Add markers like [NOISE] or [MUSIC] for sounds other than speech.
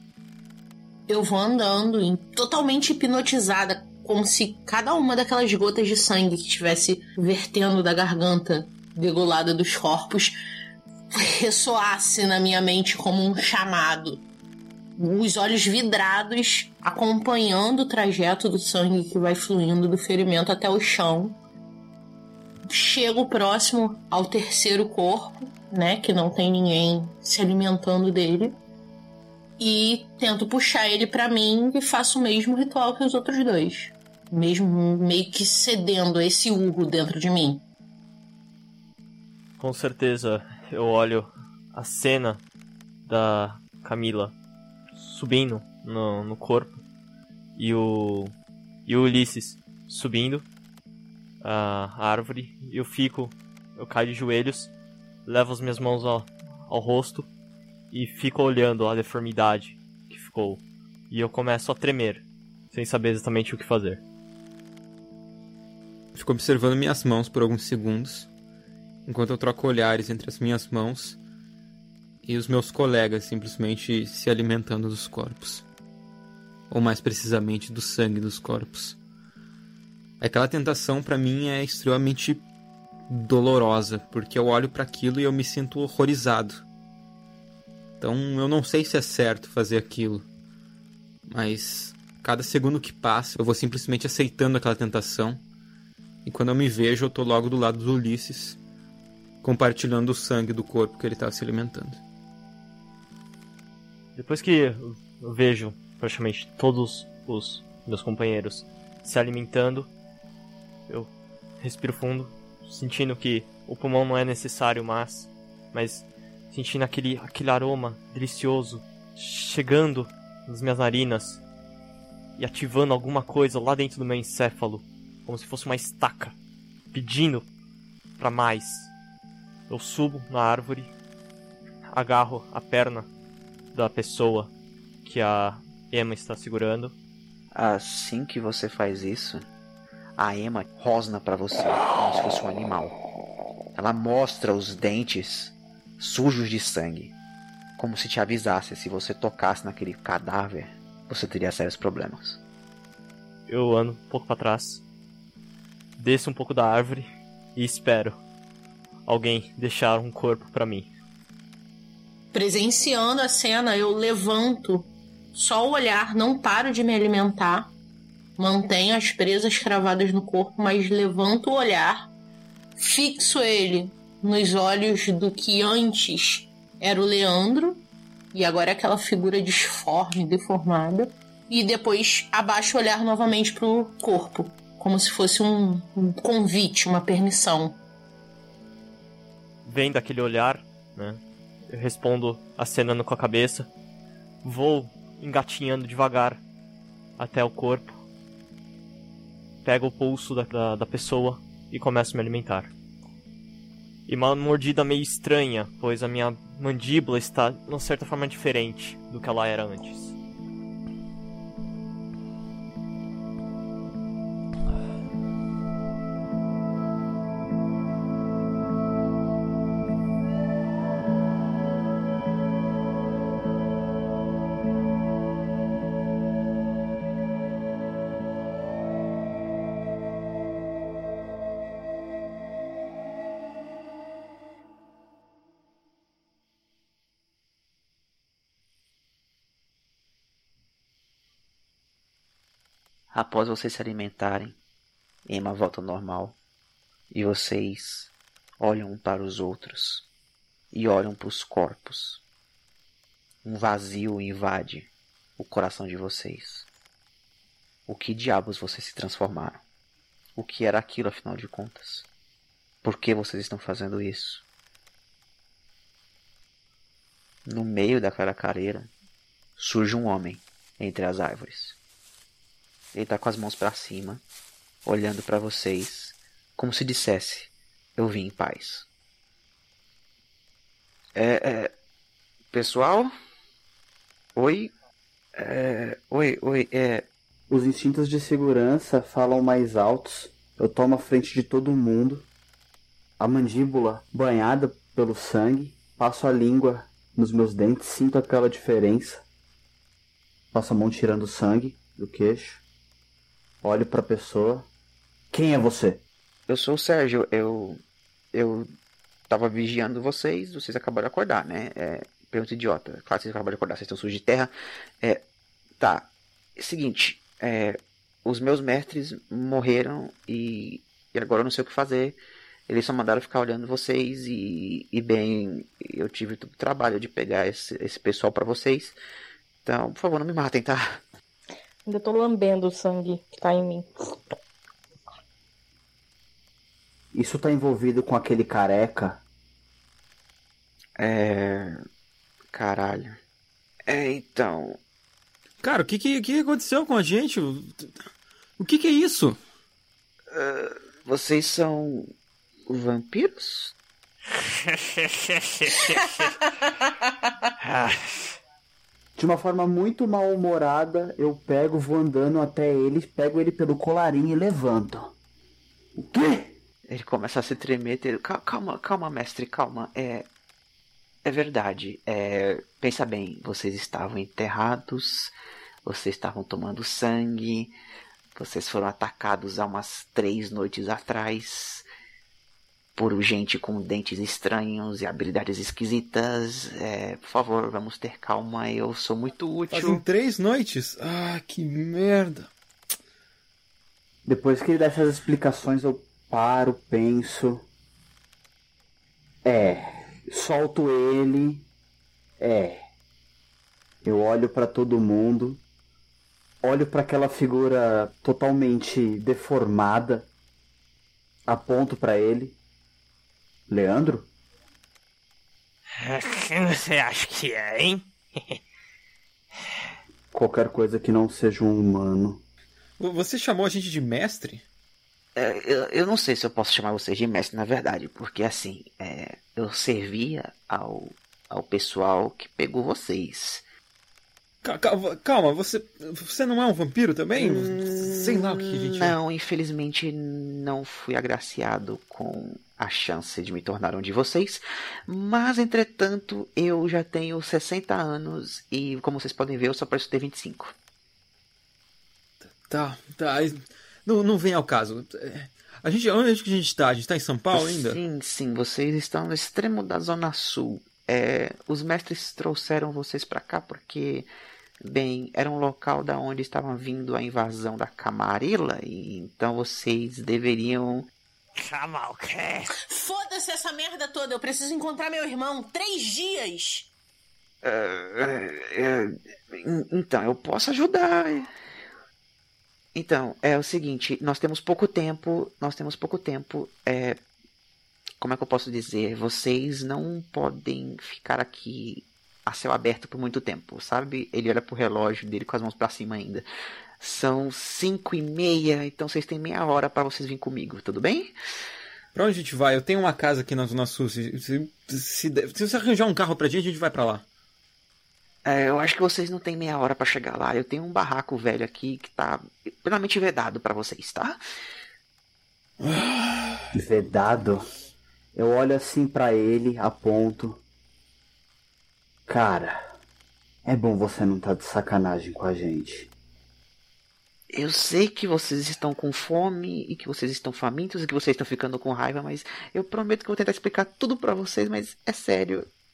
Eu vou andando, totalmente hipnotizada, como se cada uma daquelas gotas de sangue que estivesse vertendo da garganta degolada dos corpos ressoasse na minha mente como um chamado. Os olhos vidrados, acompanhando o trajeto do sangue que vai fluindo do ferimento até o chão. Chego próximo ao terceiro corpo, né? Que não tem ninguém se alimentando dele e tento puxar ele pra mim e faço o mesmo ritual que os outros dois. Mesmo meio que cedendo a esse urro dentro de mim. Com certeza eu olho a cena da Camila subindo no, no corpo e o, e o Ulisses subindo a árvore eu fico, eu caio de joelhos, levo as minhas mãos ao, ao rosto e fico olhando a deformidade que ficou. E eu começo a tremer, sem saber exatamente o que fazer. Fico observando minhas mãos por alguns segundos, enquanto eu troco olhares entre as minhas mãos e os meus colegas simplesmente se alimentando dos corpos. Ou mais precisamente do sangue dos corpos. Aquela tentação para mim é extremamente dolorosa, porque eu olho para aquilo e eu me sinto horrorizado. Então eu não sei se é certo fazer aquilo, mas cada segundo que passa eu vou simplesmente aceitando aquela tentação. E quando eu me vejo, eu tô logo do lado do Ulisses, compartilhando o sangue do corpo que ele tava se alimentando. Depois que eu vejo praticamente todos os meus companheiros se alimentando, eu respiro fundo, sentindo que o pulmão não é necessário mais, mas sentindo aquele, aquele aroma delicioso chegando nas minhas narinas e ativando alguma coisa lá dentro do meu encéfalo, como se fosse uma estaca, pedindo para mais. Eu subo na árvore, agarro a perna da pessoa que a Emma está segurando. Assim que você faz isso, a Emma rosna pra você como se fosse um animal. Ela mostra os dentes sujos de sangue, como se te avisasse se você tocasse naquele cadáver, você teria sérios problemas. Eu ando um pouco para trás, desço um pouco da árvore e espero alguém deixar um corpo para mim. Presenciando a cena, eu levanto só o olhar, não paro de me alimentar. Mantenho as presas cravadas no corpo, mas levanto o olhar, fixo ele nos olhos do que antes era o Leandro, e agora é aquela figura disforme, deformada, e depois abaixo o olhar novamente pro corpo, como se fosse um, um convite, uma permissão. Vendo aquele olhar, né? Eu respondo acenando com a cabeça. Vou engatinhando devagar até o corpo. Pego o pulso da, da, da pessoa e começo a me alimentar. E uma mordida meio estranha, pois a minha mandíbula está, de certa forma, diferente do que ela era antes. Após vocês se alimentarem, Emma volta ao normal e vocês olham um para os outros e olham para os corpos. Um vazio invade o coração de vocês. O que diabos vocês se transformaram? O que era aquilo afinal de contas? Por que vocês estão fazendo isso? No meio daquela careira surge um homem entre as árvores. Ele tá com as mãos para cima, olhando para vocês, como se dissesse: Eu vim em paz. É, é. Pessoal? Oi? É. Oi, oi, é. Os instintos de segurança falam mais altos. Eu tomo a frente de todo mundo. A mandíbula banhada pelo sangue. passo a língua nos meus dentes, sinto aquela diferença. Passo a mão tirando sangue do queixo. Olho pra pessoa. Quem é você? Eu sou o Sérgio, eu. Eu tava vigiando vocês, vocês acabaram de acordar, né? É, pergunta idiota. Claro que vocês acabaram de acordar, vocês estão sujos de terra. É, tá. É seguinte, é, os meus mestres morreram e, e agora eu não sei o que fazer. Eles só mandaram ficar olhando vocês e, e bem, eu tive o trabalho de pegar esse, esse pessoal pra vocês. Então, por favor, não me matem, tá? Ainda tô lambendo o sangue que tá em mim. Isso tá envolvido com aquele careca? É. Caralho. É, então. Cara, o que, que, que aconteceu com a gente? O, o que, que é isso? Vocês são. vampiros? [LAUGHS] [LAUGHS] [LAUGHS] De uma forma muito mal-humorada, eu pego, vou andando até ele, pego ele pelo colarinho e levanto. O quê? Ele começa a se tremer. ter- Cal- Calma, calma, mestre, calma. É. É verdade. É. Pensa bem, vocês estavam enterrados, vocês estavam tomando sangue, vocês foram atacados há umas três noites atrás por gente com dentes estranhos e habilidades esquisitas. É, por favor, vamos ter calma, eu sou muito útil. Fazem três noites? Ah, que merda. Depois que ele dá essas explicações, eu paro, penso. É, solto ele. É. Eu olho pra todo mundo. Olho pra aquela figura totalmente deformada. Aponto pra ele. Leandro? Quem você acha que é, hein? Qualquer coisa que não seja um humano. Você chamou a gente de mestre? É, eu, eu não sei se eu posso chamar vocês de mestre, na verdade, porque assim, é, eu servia ao, ao pessoal que pegou vocês. Ca- Calma, você, você não é um vampiro também? Sei lá o que a gente é. Não, infelizmente não fui agraciado com a chance de me tornar um de vocês, mas entretanto eu já tenho 60 anos e, como vocês podem ver, eu só preciso ter 25. Tá, tá. Não, não vem ao caso. É, A gente, onde que a gente tá? A gente tá em São Paulo ainda? Sim, sim, vocês estão no extremo da Zona Sul. É, os mestres trouxeram vocês pra cá porque, bem, era um local da onde estava vindo a invasão da Camarilla, e então vocês deveriam. Calma, o quê? Foda-se essa merda toda, eu preciso encontrar meu irmão. Três dias! É, é, en- então, eu posso ajudar. Então, é o seguinte, nós temos pouco tempo, nós temos pouco tempo. É, como é que eu posso dizer? Vocês não podem ficar aqui a céu aberto por muito tempo, sabe? Ele olha pro relógio dele com as mãos pra cima ainda. São cinco e meia, então vocês têm meia hora pra vocês virem comigo, tudo bem? Pra onde a gente vai? Eu tenho uma casa aqui na Zona Sul. Se, se, se, se você arranjar um carro pra gente, a gente vai pra lá. É, eu acho que vocês não têm meia hora pra chegar lá. Eu tenho um barraco velho aqui que tá plenamente vedado pra vocês, tá? Vedado. Eu olho assim pra ele, aponto. Cara, é bom você não tá de sacanagem com a gente. Eu sei que vocês estão com fome e que vocês estão famintos e que vocês estão ficando com raiva, mas eu prometo que eu vou tentar explicar tudo pra vocês, mas é sério.